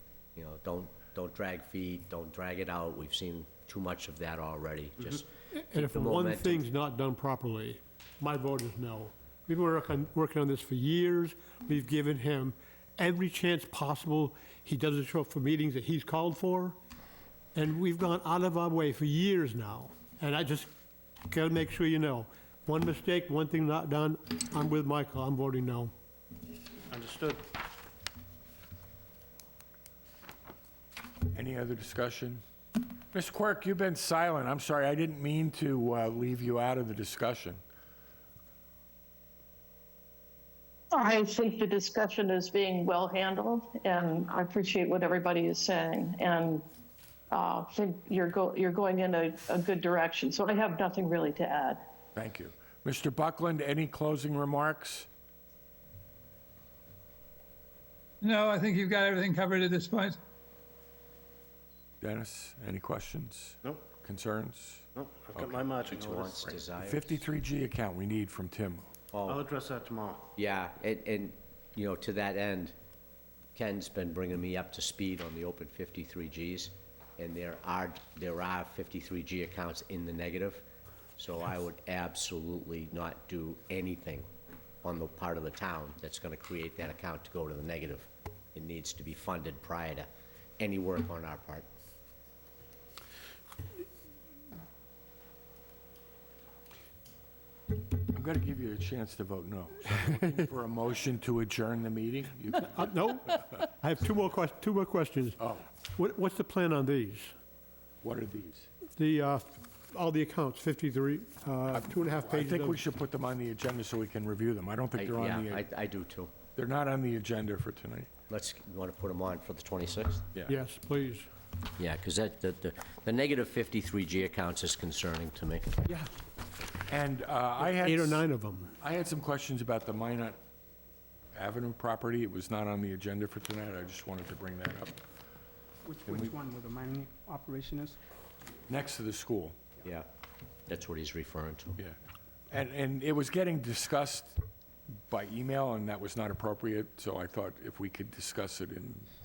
You know, don't, don't drag feet, don't drag it out, we've seen too much of that already, just Mm-hmm. And keep if the one momentum. thing's not done properly, my vote is no. We've been working, working on this for years, we've given him every chance possible. He doesn't show up for meetings that he's called for, and we've gone out of our way for years now. And I just gotta make sure you know, one mistake, one thing not done, I'm with Michael, I'm voting no. Understood. Any other discussion? Mr. Quirk, you've been silent. I'm sorry, I didn't mean to uh, leave you out of the discussion. I think the discussion is being well handled, and I appreciate what everybody is saying. And uh, think you're go, you're going in a, a good direction. So I have nothing really to add. Thank you. Mr. Buckland, any closing remarks? No, I think you've got everything covered at this point. Dennis, any questions, Nope, concerns? nope, I've got my marching It's orders. wants, desires. 53G account we need from Tim. I'll address that tomorrow. Yeah, and, and, you know, to that end, Ken's been bringing me up to speed on the open 53Gs, and there are, there are 53G accounts in the negative, so I would absolutely not do anything on the part of the town that's gonna create that account to go to the negative. It needs to be funded prior to any work on our part. I'm going to give you a chance to vote no. So I'm looking For a motion to adjourn the meeting? You- Uh, no, I have two more ques, two more questions. Oh, What, what's the plan on these? what are these? The, uh, all the accounts, 53, uh, two and a half I pages think we of, should put them on the agenda so we can review them. I don't I- think they're on Yeah, the, I, I do too. they're not on the agenda for tonight. Let's, you wanna put them on for the 26th? yes, please. Yeah, 'cause that, the, the, the negative 53G accounts is concerning to me. Yeah. And uh, I had. Eight or s- nine of them. I had some questions about the Minot Avenue property. It was not on the agenda for tonight. I just wanted to bring that up. Which, which one, where the mining operation is? Next to the school, Yeah, that's what he's referring to. yeah. And, and it was getting discussed by email, and that was not appropriate, so I thought if we could discuss it in